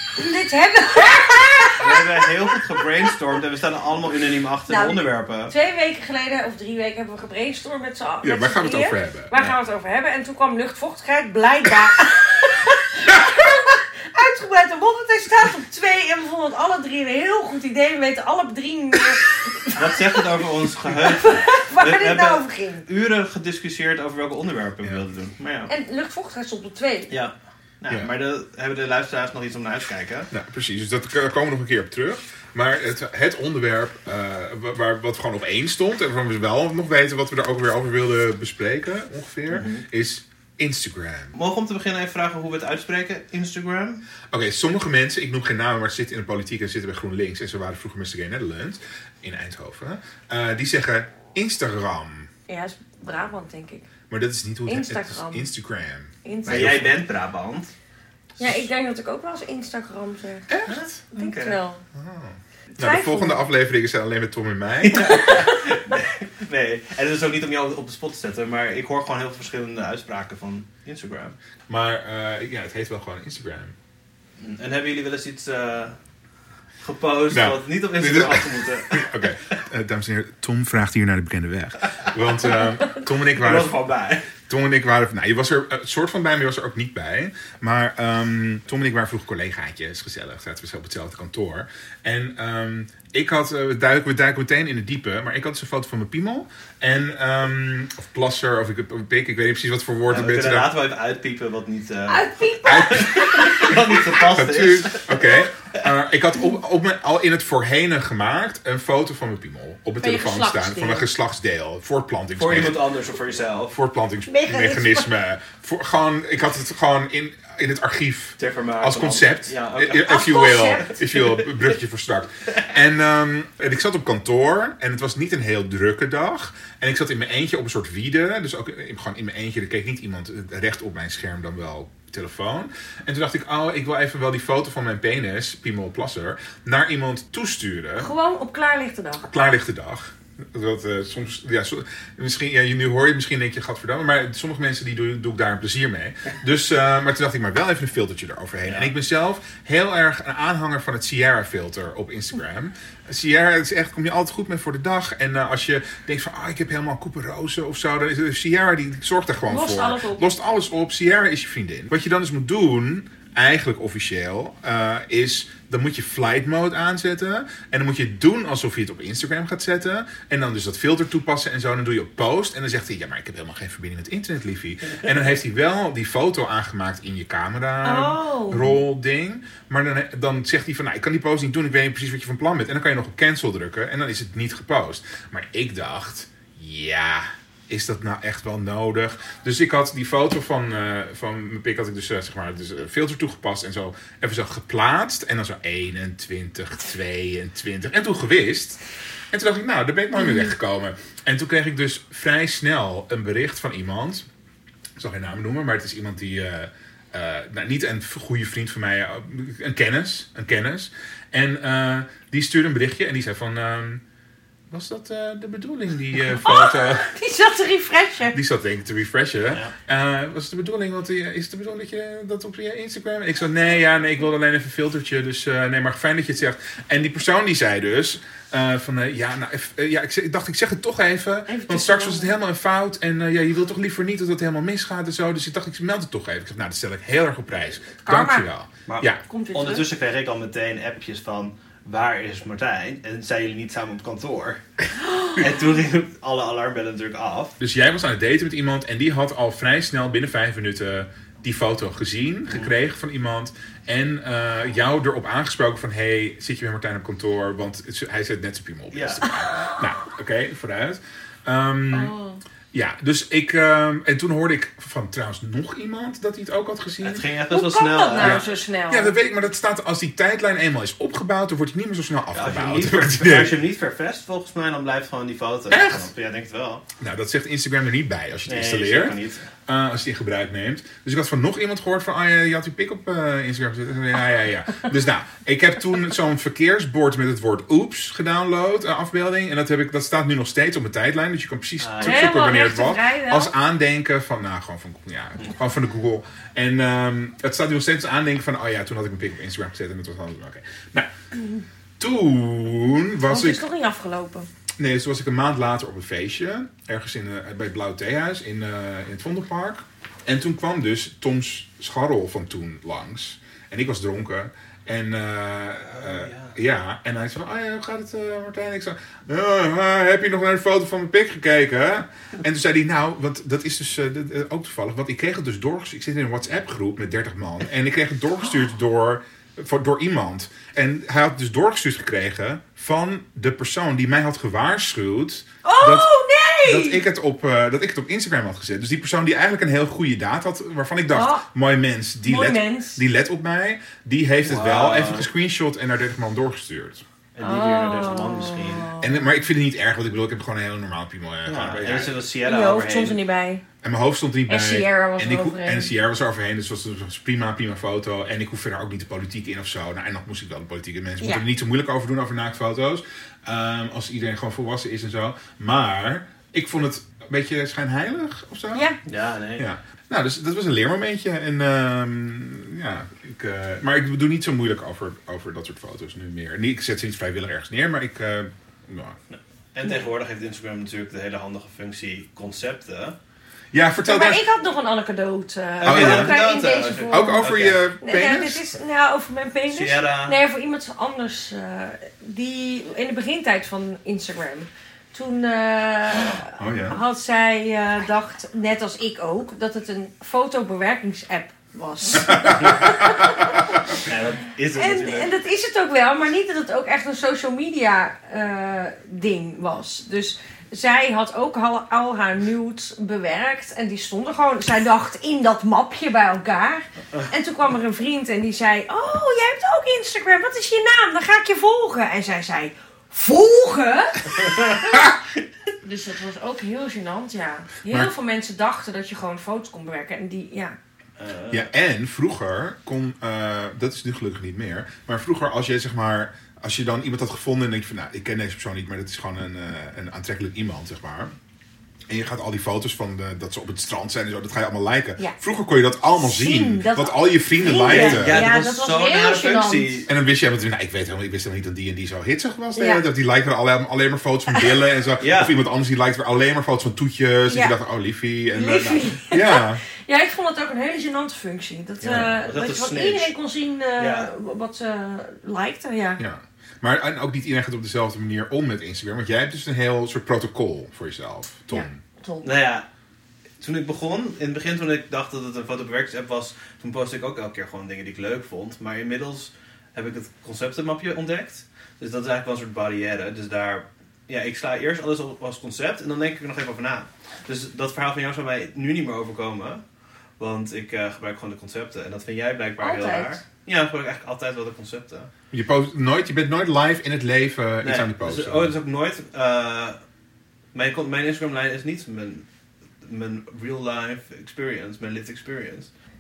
Dit hebben we hebben heel goed gebrainstormd en we staan er allemaal unaniem achter Nou, de onderwerpen. Twee weken geleden of drie weken hebben we gebrainstormd met z'n allen. Ja, waar gaan we het over hebben? Waar Ja. gaan we het over hebben? En toen kwam luchtvochtigheid blijkbaar. Uitgebreid op want Hij staat op twee en we vonden het alle drie een heel goed idee. We weten alle drie niet meer Wat zegt het over ons geheugen? waar We dit hebben- nou over ging. Uren gediscussieerd over welke onderwerpen we wilden doen. Maar ja. En luchtvochtigheid stond op twee. ja. Nou, Ja. Maar de, hebben de luisteraars nog iets om naar uit te kijken? Nou, precies, dus dat- daar komen we nog een keer op terug. Maar het, het onderwerp eh, wa- waar, wat gewoon op één stond en waarvan we wel nog weten wat we er ook weer over wilden bespreken, ongeveer, is Instagram. Mogen we om te beginnen even vragen hoe we het uitspreken? Instagram? Oké, sommige mensen, ik noem geen namen, maar ze zitten in de politiek en ze zitten bij GroenLinks. En ze waren vroeger Mr. Gay Netherlands in Eindhoven. Eh, die zeggen Instagram. Ja, dat is Brabant, denk ik. Maar dat is niet hoe het Instagram. Het is Instagram. Insta- Maar jij bent Brabant. Ja, ik denk dat ik ook wel eens Instagram zeg. Ik Echt? denk het Oké. wel. Nou, de Twijfel. volgende afleveringen zijn alleen met Tom en mij. Nee, en het is ook niet om jou op de spot te zetten, maar ik hoor gewoon heel veel verschillende uitspraken van Instagram. maar eh, ja, het heet wel gewoon Instagram. En hebben jullie wel eens iets eh, gepost Nou, wat niet op dit is- Instagram had moeten? Oké, eh, dames en heren, Tom vraagt hier naar de bekende weg. Want eh, Tom en ik Ik was er waren gewoon bij. Tom en ik waren. Nou, je was er een soort van bij, maar je was er ook niet bij. Maar ehm, Tom en ik waren vroeger collegaatjes, gezellig. Zaten we zo op hetzelfde kantoor. En ehm, ik had. eh, we, duiken, we duiken meteen in het diepe, maar ik had dus een foto van mijn piemel. En. ehm, of plasser, of ik, of pik, ik weet niet precies wat voor woord Nou, er we beter kunnen laten wel even uitpiepen wat niet, eh, Uitpiepen! wat niet gepast is. Natuurlijk. Oké. Eh, ik had op, op mijn, al in het voorhenen gemaakt een foto van mijn piemel. Op mijn Van je telefoon staan. Van geslachtsdeel. een geslachtsdeel. Voor Voortplantingsmechanisme. iemand anders of voor jezelf. Voortplantingsmechanisme. Voor, gewoon, ik had het gewoon in, in het archief. Ter vermaak Als van concept. anderen. If- Ja, oké. If you Als will. concept. If you will. Bruggetje voor straks. En, ehm, en ik zat op kantoor. En het was niet een heel drukke dag. En ik zat in mijn eentje op een soort wiede. Dus ook in- gewoon in mijn eentje. Er keek niet iemand eh, recht op mijn scherm dan wel telefoon. En toen dacht ik, oh, ik wil even wel die foto van mijn penis, Piemel Plasser, naar iemand toesturen. Gewoon op klaarlichte dag. Klaarlichte dag. Dat, eh, soms, ja, so- misschien, ja, je- nu hoor je misschien denk je, gadverdamme, maar sommige mensen die doe, doe ik daar een plezier mee. Dus, eh, maar toen dacht ik, maar wel even een filtertje eroverheen. En ik ben zelf heel erg een aanhanger van het Sierra filter op Instagram. Sierra is echt, kom je altijd goed mee voor de dag. En eh, als je denkt van, ah, ik heb helemaal koeperozen of zo, dan is het- Sierra die zorgt er gewoon Lost voor. alles op. Lost alles op, Sierra is je vriendin. Wat je dan dus moet doen, eigenlijk officieel, eh, is dan moet je flight mode aanzetten. En dan moet je doen alsof je het op Instagram gaat zetten. En dan dus dat filter toepassen en zo. Dan doe je op post. En dan zegt hij, ja, maar ik heb helemaal geen verbinding met internet, liefie. En dan heeft hij wel die foto aangemaakt in je camera Oh. roll ding. Maar dan, dan zegt hij van, nou, ik kan die post niet doen. Ik weet niet precies wat je van plan bent. En dan kan je nog op cancel drukken. En dan is het niet gepost. Maar ik dacht, ja, is dat nou echt wel nodig? Dus ik had die foto van, eh, van mijn pik had ik dus, eh, zeg maar, dus eh, filter toegepast. En zo even zo geplaatst. En dan zo 21, 22. En toen gewist. En toen dacht ik, nou, daar ben ik nooit meer weggekomen. En toen kreeg ik dus vrij snel een bericht van iemand. Ik zal geen naam noemen, maar het is iemand die. eh, eh, nou, niet een v- goede vriend van mij, eh, een kennis. Een kennis. En eh, die stuurde een berichtje en die zei van. ehm, was dat eh, de bedoeling, die eh, foto? Die zat te refreshen. Die zat denk ik te refreshen. Eh, was het de bedoeling? Want eh, is het de bedoeling dat je dat op je Instagram... En ik zei, nee, ja, nee, ik wilde alleen even een filtertje. Dus eh, nee, maar fijn dat je het zegt. En die persoon die zei dus... eh, van, eh, ja, nou, eff- eh, ja ik, zeg- ik dacht, ik zeg het toch even. want straks was het helemaal een fout. En eh, ja, je wilt toch liever niet dat het helemaal misgaat en zo. Dus ik dacht, ik meld het toch even. Ik zeg, nou, dat stel ik heel erg op prijs. Karma. Dankjewel. Maar- Ja, Komt weer terug. Ondertussen kreeg ik al meteen appjes van... waar is Martijn? En zijn jullie niet samen op kantoor? en toen gingen alle alarmbellen natuurlijk af. Dus jij was aan het daten met iemand en die had al vrij snel binnen vijf minuten die foto gezien, gekregen van iemand. En eh, jou erop aangesproken van, hey, zit je bij Martijn op kantoor? Want het- hij zet net zijn piemel op Ja. Instagram. nou, oké, vooruit. Ehm, Oh. Ja, dus ik... ehm, en toen hoorde ik van trouwens nog iemand dat hij het ook had gezien. Het ging echt Hoe best kan wel snel. dat hè? Ja. nou zo snel? Ja, dat weet ik, maar dat staat als die tijdlijn eenmaal is opgebouwd, dan wordt hij niet meer zo snel Ja, Als je, hem afgebouwd. niet ver, als je hem niet vervest, volgens mij, dan blijft gewoon die foto. Echt? Ja, ik denk het wel. Nou, dat zegt Instagram er niet bij als je het installeert. zeker niet. Eh, als je die in gebruik neemt. Dus ik had van nog iemand gehoord van, ah ja, je had die pik op eh, Instagram gezet. Ja, ja, ja. dus nou, ik heb toen zo'n verkeersbord met het woord oeps gedownload, eh, afbeelding. En dat, heb ik, dat staat nu nog steeds op mijn tijdlijn, dus je kan precies Ah, terugzoeken Helemaal wanneer het was. rechtenvrij wel. Als aandenken van, nou, gewoon van, ja, gewoon van de Google. En ehm, het staat nu nog steeds als aandenken van, oh ja, toen had ik mijn pik op Instagram gezet en dat was anders. Oké. Nou, toen was Want het ik... is nog niet afgelopen. Nee, dus toen was ik een maand later op een feestje. Ergens in, eh, bij het Blauw Theehuis in, eh, in het Vondelpark. En toen kwam dus Toms scharrel van toen langs. En ik was dronken. En eh, eh, ja. en hij zei van, ah ja, hoe gaat het eh, Martijn? Ik zei, "Ja, eh, heb je nog naar de foto van mijn pik gekeken? En toen zei hij, nou, want dat is dus eh, dat, eh, ook toevallig. Want ik kreeg het dus doorgestuurd. Ik zit in een WhatsApp groep met 30 man. En ik kreeg het doorgestuurd door, voor, door iemand. En hij had het dus doorgestuurd gekregen van de persoon die mij had gewaarschuwd. Oh nee! Dat ik, het op, eh, dat ik het op Instagram had gezet. Dus die persoon die eigenlijk een heel goede daad had, waarvan ik dacht, Oh. mooi mens, die, Mooi let, mens. die let op mij, die heeft het wel Wauw. even gescreenshot en naar 30 man doorgestuurd. En die weer naar deze Oh. man misschien. En, maar ik vind het niet erg, want ik bedoel, ik heb gewoon een hele normale piemel. eh, Ja, gewoon een en er beetje- zit een In Sierra je hoofd stond er overheen. niet bij. en mijn hoofd stond er niet bij. En Sierra was en, er ik, hoef- overheen. en Sierra was er overheen, dus dat was, was prima, prima foto. En ik hoef verder ook niet de politiek in of zo. Nou, en dat moest ik wel de politiek in. Mensen Ja. moeten er niet zo moeilijk over doen over naaktfoto's. Ehm, als iedereen gewoon volwassen is en zo. Maar ik vond het een beetje schijnheilig of zo. Ja, Ja, nee. Ja. Nou, dus dat was een leermomentje. En, ehm, ja, ik, eh, maar ik doe niet zo moeilijk over, over dat soort foto's nu meer. Niet, ik zet ze niet vrijwillig ergens neer, maar ik... eh, nou. En tegenwoordig heeft Instagram natuurlijk de hele handige functie concepten. Ja, vertel maar daar ik had nog een anekdote. eh, ja. maar ook Anekdote, in deze oké. vorm. ook over Oké. je Nee, penis? nou, dit is nou, over mijn penis. Sierra. Nee, voor iemand anders. eh, die in de begintijd van Instagram. Toen eh, Oh ja. had zij eh, dacht, net als ik ook, dat het een fotobewerkingsapp was. Ja, dat is het en, natuurlijk. en dat is het ook wel, maar niet dat het ook echt een social media eh, ding was. Dus zij had ook al, al haar nudes bewerkt en die stonden gewoon, zij dacht, in dat mapje bij elkaar. En toen kwam er een vriend en die zei, oh, jij hebt ook Instagram, wat is je naam? Dan ga ik je volgen. En zij zei, volgen? dus dat was ook heel gênant, ja. Heel Maar- veel mensen dachten dat je gewoon foto's kon bewerken en die, ja. Eh, Ja, en vroeger kon, eh, dat is nu gelukkig niet meer, maar vroeger als je zeg maar, als je dan iemand had gevonden en denk je van, nou, ik ken deze persoon niet, maar dat is gewoon een, eh, een aantrekkelijk iemand, zeg maar. En je gaat al die foto's van de, dat ze op het strand zijn en zo, dat ga je allemaal liken. Ja. Vroeger kon je dat allemaal zien, Zien, dat- wat al je vrienden, Vrienden. likten. ja, Ja, dat dat was was zo'n heel nare gênant. functie. En dan wist je helemaal, niet- nou, ik, weet helemaal, ik wist helemaal niet dat die en die zo hitsig was. Ja. Dat die likte alleen, alleen maar foto's van billen en zo. Ja. Of iemand anders die likte weer alleen maar foto's van toetjes. Ja. En je dacht, oh, liefie. En, eh, Liefie. nou, ja. Ja, ik vond dat ook een hele gênante functie. Dat, Ja, eh, dat dat, is je van snitch. iedereen kon zien eh, Ja. wat ze likte, ja. Ja. Maar en ook niet iedereen gaat op dezelfde manier om met Instagram. Want jij hebt dus een heel soort protocol voor jezelf, Tom. Ja. Tom. Nou ja, toen ik begon, in het begin toen ik dacht dat het een fotobewerkingsapp was, toen postte ik ook elke keer gewoon dingen die ik leuk vond. Maar inmiddels heb ik het conceptenmapje ontdekt. Dus dat is eigenlijk wel een soort barrière. Dus daar, ja, ik sla eerst alles op als concept en dan denk ik er nog even over na. Dus dat verhaal van jou zou mij nu niet meer overkomen. Want ik eh, gebruik gewoon de concepten. En dat vind jij blijkbaar heel Altijd. raar. Ja, ik gebruik eigenlijk altijd wel de concepten. Je, post nooit, je bent nooit live in het leven eh, iets aan het dus- posten. oh, dat is ook nooit. eh, mijn, con- mijn Instagram-lijn is niet mijn, mijn real-life experience, mijn lived experience.